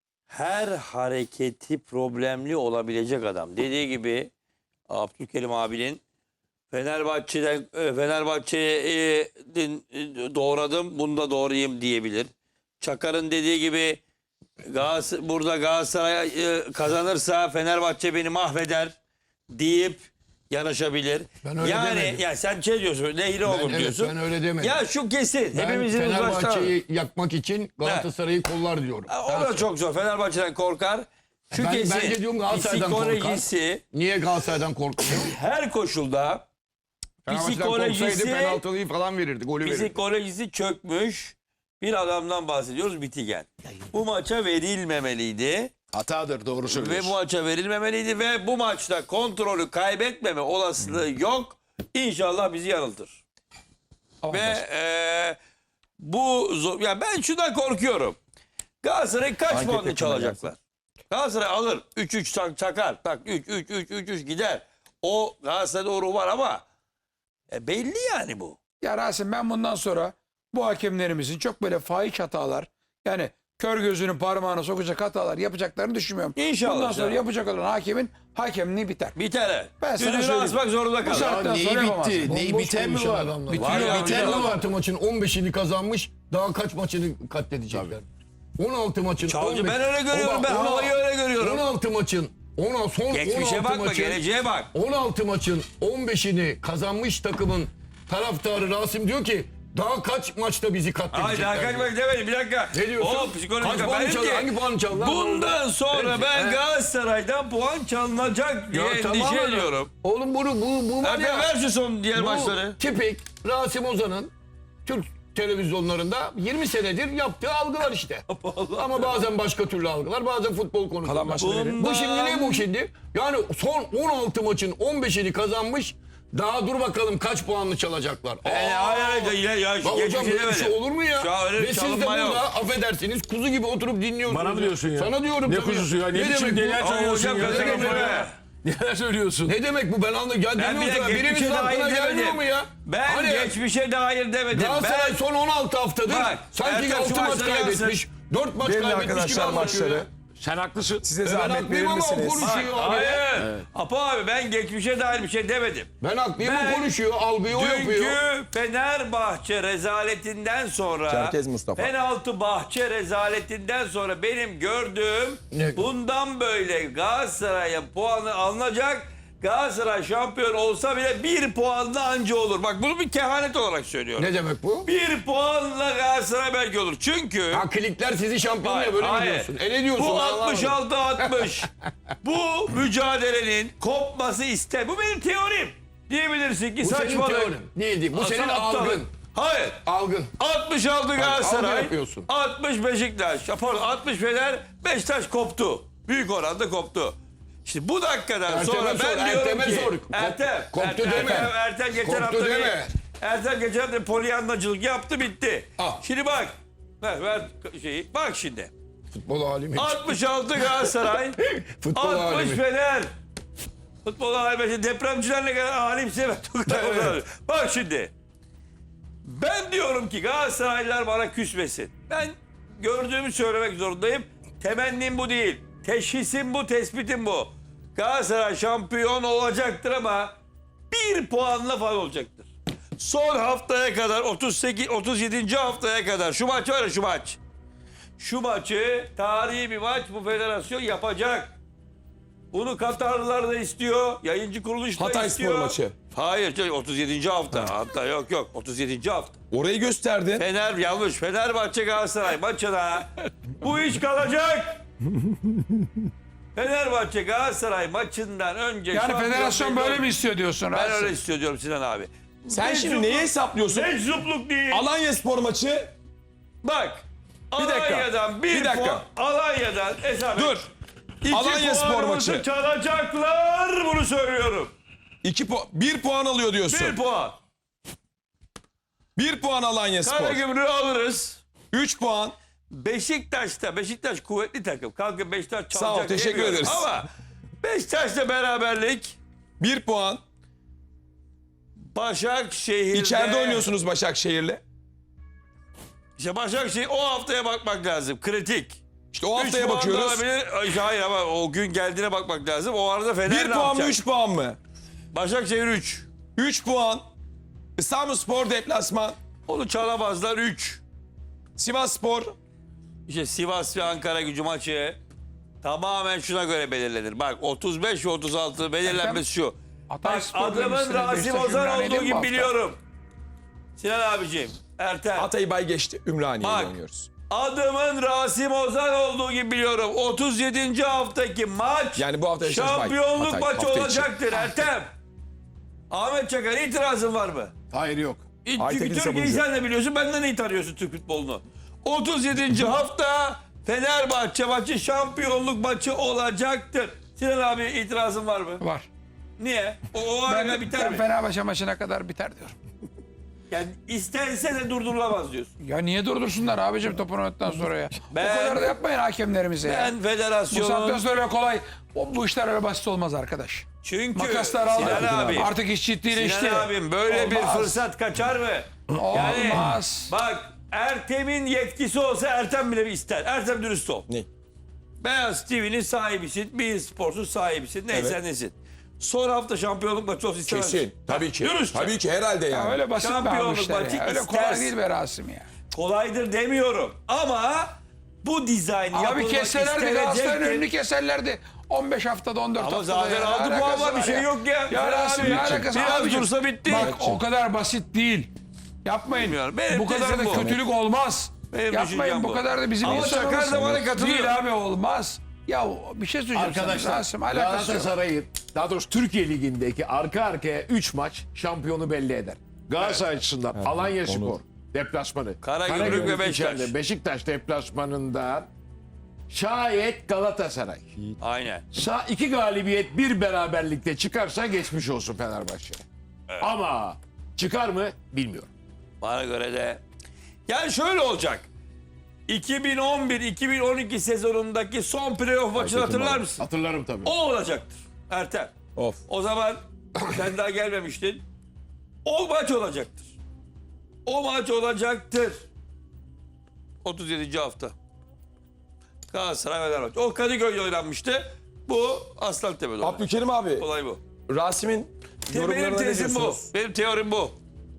her hareketi problemli olabilecek adam. Dediği gibi Abdülkerim abinin Fenerbahçe'den e, Fenerbahçe'yi doğradım, bunu da doğrayayım diyebilir. Çakar'ın dediği gibi Gaz, burada Galatasaray e, kazanırsa Fenerbahçe beni mahveder deyip yanaşabilir. Ben öyle yani demedim. ya sen şey diyorsun, nehri olur evet, diyorsun. ben öyle demedim. Ya şu kesin. Ben Hepimizin. Fenerbahçe'yi yakmak için Galatasaray'ı kollar diyorum. O da çok zor. Fenerbahçe'den korkar. Şu Ben- kesin. ben de diyorum Galatasaray'dan korkar. Niye Galatasaray'dan korkmuyor? her koşulda psikolojisi penaltıyı falan verirdi. Golü verirdi. psikolojisi çökmüş bir adamdan bahsediyoruz Bitigen. Bu maça verilmemeliydi. Hatadır doğru Ve söylüyorsun. bu maça verilmemeliydi ve bu maçta kontrolü kaybetmeme olasılığı yok. İnşallah bizi yanıltır. Ve eee, bu zo- ya ben şundan korkuyorum. Galatasaray kaç puanını çalacaklar? Galatasaray alır. 3-3 çak- çakar. Tak 3 3 3 3 3 gider. O Galatasaray'da o ruh var ama e, belli yani bu. Ya Rasim ben bundan sonra bu hakemlerimizin çok böyle fahiş hatalar yani kör gözünün parmağına sokacak hatalar yapacaklarını düşünmüyorum. İnşallah Bundan sonra canım. yapacak olan hakemin hakemliği biter. Biter. evet. Ben sana Düdüğünü söyleyeyim. asmak zorunda Bu kalır. saatten neyi sonra bitti? yapamazsın. Neyi Bomboş biten mi konuşan var? adamlar. Bitiyor, Var ya, biten mi var? 16 maçın 15'ini kazanmış. Daha kaç maçını katledecekler? 16 maçın Çalcı 15 ben öyle görüyorum. Ben 16 havayı öyle görüyorum. 16 maçın 16 son Geçmişe 16 bakma maçın geleceğe bak. 16 maçın 15'ini kazanmış takımın taraftarı Rasim diyor ki daha kaç maçta bizi katledecekler? daha kaç bak demedim bir dakika. Ne diyorsun? O psikolojik Kaç puan çaldı? Hangi puanı çaldı? Bundan sonra ben he. Galatasaray'dan puan çalınacak diye Ya endişe tamam ama- ediyorum. Oğlum bunu bu bu var ya. ver şu son diğer Bu maçları. tipik Rasim Ozan'ın Türk televizyonlarında 20 senedir yaptığı algılar işte. Ama bazen başka türlü algılar, bazen futbol konusunda. Bundan- Bu şimdi ne bu şimdi? Yani son 16 maçın 15'ini kazanmış. Daha dur bakalım kaç puanlı çalacaklar. E, Aa! hayır hayır ya, ya, Ya hocam geçmişe böyle bir şey olur mu ya? Şu an öyle bir Ve siz de çalınma burada yok. affedersiniz kuzu gibi oturup dinliyorsunuz. Bana mı diyorsun ya? Sana diyorum Ne tabii. kuzusu ya? Ne biçim demek bu? neler Aa, söylüyorsun hocam ya? gaza Ne demek getirme. ya? Neler söylüyorsun? Ne demek bu? Ben anladım. Ya Ben bir de ya. Birinin geçmişe aklına dair gelmiyor demedim. mu ya? Ben Hani geçmişe dair demedim. Galatasaray Ben son 16 haftadır Bak, sanki Ertem 6 şu maç kaybetmiş. 4 maç Verin kaybetmiş gibi arkadaşlar anlatıyor maçları. ya. Sen haklısın. Size Ben zahmet haklıyım verir ama o misiniz? konuşuyor abi. hayır. Apo abi ben geçmişe dair bir şey demedim. Ben haklıyım Ben- o konuşuyor. Algıyı o yapıyor. Dünkü Fenerbahçe rezaletinden sonra Çerkez Mustafa. penaltı bahçe rezaletinden sonra benim gördüğüm Ne? bundan böyle Galatasaray'a puanı alınacak. Galatasaray şampiyon olsa bile bir puanla anca olur. Bak bunu bir kehanet olarak söylüyorum. Ne demek bu? Bir puanla Galatasaray belki olur. Çünkü Ha klikler sizi şampiyon ya böyle mi diyorsun? E ne diyorsun? Bu Ben anlamadım. 66-60. bu mücadelenin kopması iste. Bu benim teorim. Diyebilirsin ki Bu senin saçmalık. teorin. Değildi. Bu senin aptallık. algın. Hayır. Algın. 66 algı Galatasaray, yapıyorsun. 60 Beşiktaş, pardon 60 Fener, Beşiktaş koptu. Büyük oranda koptu. İşte bu dakikadan Ertem'e sonra ben sor, diyorum Ertem'e ki sor. Kop- Ertem, koptu Ertem, deme. Ertem, Ertem geçen Koptu hafta deme. bir- Ertem geçen hafta polyanlacılık yaptı bitti. Ah. Şimdi bak. Ver, ver şeyi. Bak şimdi. Futbol alemi. 66 Galatasaray, Futbol 60 alemi. Fener. Futbol alemi. Depremciler ne kadar alimse ben Evet. Bak şimdi. Ben diyorum ki Galatasaraylılar bana küsmesin. Ben gördüğümü söylemek zorundayım. Temennim bu değil. Teşhisim bu, tespitim bu. Galatasaray şampiyon olacaktır ama bir puanla falan olacaktır. Son haftaya kadar 38 37. haftaya kadar şu maç var ya şu maç. Şu maçı tarihi bir maç bu federasyon yapacak. Bunu Katarlılar da istiyor. Yayıncı kuruluş da Hatay istiyor. Spor maçı. Hayır canım, 37. hafta. Hatta yok yok 37. hafta. Orayı gösterdin. Fener yanlış. Fenerbahçe Galatasaray maçına bu iş kalacak. Fenerbahçe Galatasaray maçından önce Yani şampiyon federasyon belli böyle mi istiyor diyorsun Ben Rasim? öyle istiyor diyorum Sinan abi. Sen şimdi neyi hesaplıyorsun? Meczupluk değil. Alanya Spor maçı. Bak. Bir dakika, Alanya'dan bir, bir dakika. puan. Alanya'dan hesap et. Dur. İki Alanya Spor puanımızı maçı. çalacaklar bunu söylüyorum. 2 puan, 1 puan alıyor diyorsun. Bir puan. 1 puan Alanya Spor. Karagümrük'ü alırız. 3 puan. Beşiktaş'ta Beşiktaş kuvvetli takım. Kalkın Beşiktaş çalacak Sağ ol, teşekkür demiyorum. ederiz. Ama Beşiktaş'ta beraberlik 1 puan. Başakşehir'de İçeride oynuyorsunuz Başakşehir'le. İşte Başakşehir o haftaya bakmak lazım. Kritik. İşte o Üç haftaya puan da bakıyoruz. olabilir. Ay, Hayır ama o gün geldiğine bakmak lazım. O arada Fener 1 ne puan mı yapacak? 3 puan mı? Başakşehir 3. 3 puan. İstanbulspor deplasman. Onu çalamazlar 3. Sivasspor. İşte Sivas ve Ankara gücü maçı tamamen şuna göre belirlenir. Bak 35 ve 36 belirlenmesi şu. Hatay Bak adımın demişsiniz, Rasim Beşiktaş Ozan Ümraniye'de olduğu gibi biliyorum. Sinan abiciğim, Ertem. Hatay'ı bay geçti. Ümraniye'de Bak. oynuyoruz. Adımın Rasim Ozan olduğu gibi biliyorum. 37. haftaki maç Yani bu hafta şampiyonluk Hatay, maçı hafta olacaktır Ertem. Ahmet Çakar itirazın var mı? Hayır yok. Çünkü Türkiye'yi sen de biliyorsun. Benden iyi tanıyorsun Türk futbolunu. 37. hafta Fenerbahçe maçı şampiyonluk maçı olacaktır. Sinan abi itirazın var mı? Var. Niye? O, o arada Ben, biter ben mi? Fenerbahçe maçına kadar biter diyorum. Yani istense de durdurulamaz diyorsun. Ya niye durdursunlar abicim topun oynadıktan sonra ya? Ben- o kadar da yapmayın hakemlerimize ya. Ben Bu saatten federasyonun... sonra öyle kolay. O, bu işler öyle basit olmaz arkadaş. Çünkü Makaslar al. Sinan abi, Artık iş ciddileşti. Sinan abim böyle bir Olmaz. fırsat kaçar mı? Yani Olmaz. bak Ertem'in yetkisi olsa Ertem bile bir ister. Ertem dürüst ol. Ne? Beyaz TV'nin sahibisin, bir sporsun sahibisin. Neyse Evet. nesin. Son hafta şampiyonluk maçı olsun istemez Kesin. misin? Tabii ki. Dürüst. Tabii ki herhalde Ya yani. öyle basit Şampiyonluk maçı ya? Öyle kolay istersin. değil be Rasim ya. Kolaydır demiyorum. Ama bu dizayn Abi yapılmak keserlerdi Galatasaray'ın istenecektir. önünü keserlerdi. 15 haftada 14 Ama haftada. zaten ya. aldı Ne puan alakası var bir şey yok ya. Ya Rasim ne Abi, alakası Biraz abicim? dursa bitti. Bak o kadar basit değil. Yapmayın. Bilmiyorum. Benim bu kadar da bu. kötülük olmaz. Benim Yapmayın düşüncem bu bu. kadar da bizim Ama insanımız. Çakar da bana katılıyor. Değil abi olmaz. Ya bir şey söyleyeceğim sana Arkadaşlar Rasim. Alakası yok. Galatasaray'ın daha doğrusu Türkiye Ligi'ndeki arka arkaya 3 maç şampiyonu belli eder. Galatasaray açısından Alanya Spor deplasmanı. Karagümrük ve Beşiktaş. içeride Beşiktaş deplasmanından şayet Galatasaray. Aynen. Sağ iki galibiyet bir beraberlikte çıkarsa geçmiş olsun Fenerbahçe. Ama çıkar mı bilmiyorum. Bana göre de. Yani şöyle olacak. 2011-2012 sezonundaki son playoff maçını hatırlar mısın? Hatırlarım tabii. O olacaktır. Ertem. Of. O zaman sen daha gelmemiştin. O maç olacaktır. O maç olacaktır. 37. hafta. Galatasaray Fenerbahçe. O Kadıköy'de oynanmıştı. Bu Aslantepe'de oynandı. Abdülkerim abi. Olay bu. Rasim'in Benim yorumlarına ne tezim bu. diyorsunuz? Benim teorim bu.